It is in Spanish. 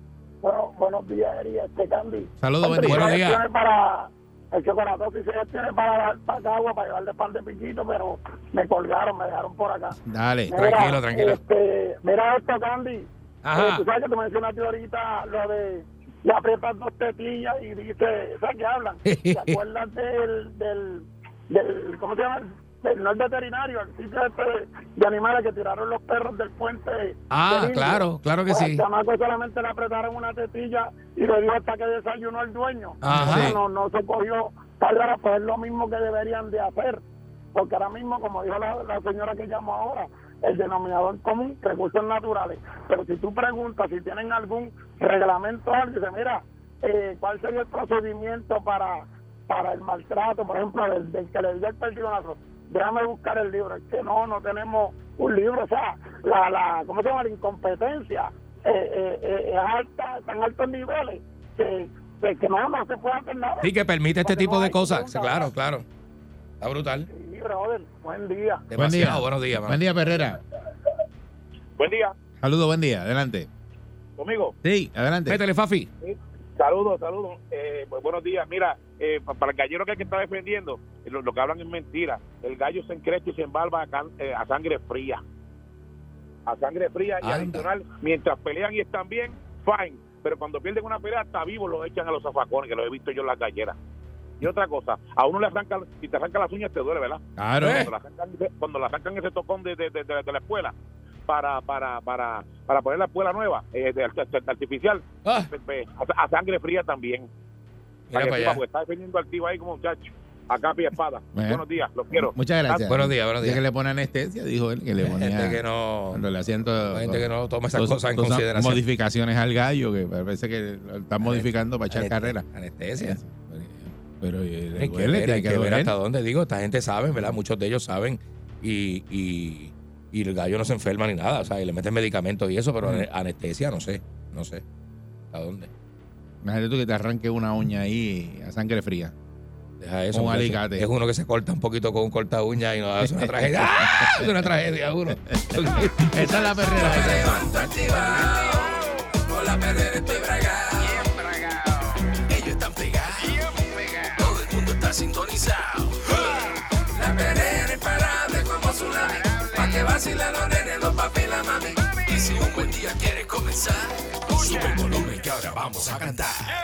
Bueno, buenos días, Ariel, este Candy. Saludos, buen día. Hombre, yo gestioné para el chocolate y se gestioné este para dar para agua, para llevarle pan de piquito, pero me colgaron, me dejaron por acá. Eh, Dale, Mira, tranquilo, tranquilo. Eh, Este, mira esto, Candy. Ajá. Eh, tú sabes que te mencionaste ahorita lo de le aprietas dos tetillas y dice, ¿sabes qué hablan? ¿Te acuerdas del, del, del ¿cómo se llama? Del, no el veterinario, el sitio este de, de animales que tiraron los perros del puente. Ah, del Indio? claro, claro que Pues, sí. al chamaco solamente le apretaron una tetilla y le dio hasta que desayunó el dueño. Ajá. Bueno, no, no se cogió tal vez pues es lo mismo que deberían de hacer. Porque ahora mismo, como dijo la, la señora que llamó ahora, el denominador común, recursos naturales. Pero si tú preguntas si tienen algún reglamento, o algo, dice, mira, eh, ¿cuál sería el procedimiento para, para el maltrato, por ejemplo, del, del que le dio el perdigonazo? Déjame buscar el libro. Es que no, no tenemos un libro. O sea, la, la ¿cómo se llama? La incompetencia eh, eh, eh, es alta, tan altos niveles que, Pues, que, que no, no se puede hacer nada. Sí, que permite este Porque tipo no de hay cosas. pregunta, Claro, claro. Está brutal. Sí, brother, buen día. Buen día. Demasiado. Buenos días, mano. Buen día, Perrera. Buen día, Saludos, buen día. Adelante. conmigo. Sí, adelante. Métele, Fafi. Saludos, saludos. Eh, pues buenos días. Mira, eh, pa- para el gallero que, que está defendiendo, eh, lo, lo que hablan es mentira. El gallo se encrecha y se embalba a, can- eh, a sangre fría. A sangre fría y Anda. adicional, mientras pelean y están bien, fine. Pero cuando pierden una pelea, hasta vivo los echan a los zafacones, que lo he visto yo en las galleras. Y otra cosa, a uno le arrancan, si te arrancan las uñas te duele, ¿verdad? Claro. Eh, Cuando la sacan, cuando la sacan ese tocón de, de- de- de- de la escuela para, para, para, para poner la escuela nueva, eh, de- de- de- artificial, Ah, pe- pe- a, a sangre fría también. mira Para que para sepa, allá. porque está defendiendo activo ahí como muchacho. A capa y espada. Bueno. Buenos días, los quiero. Muchas gracias. Buenos días, buenos Dice que días. le pone anestesia, dijo él, que le ponía. Gente que no, cuando le hacían todo- gente que no toma esas Todas- cosas en todas esas consideración. Eh, Modificaciones al gallo, que parece que lo están modificando para echar Aneste- carrera. Anestesia. Pero eh, le Hay que duele, ver, tiene hay que que ver doler. hasta dónde. Digo, esta gente sabe, ¿verdad? Muchos de ellos saben. Y, y, y el gallo no se enferma ni nada. O sea, y le meten medicamentos y eso, pero Mm. ane- anestesia, no sé. No sé. ¿A dónde? Imagínate tú que te arranque una uña ahí a sangre fría. Deja eso. Un muchacho. alicate. Es uno que se corta un poquito con un corta uña y no es una tragedia. ¡Ah! Es una tragedia, uno. Esa es la perrera. esa es. levanto activado. Con la perrera estoy bragado. Ellos están pegados. Todo el mundo está sintonizado. La perrera imparable como tsunami. Pa' que vacilen los nenes, los papi y la mami. Y si un buen día quieres comenzar, sube el volumen que ahora vamos a cantar.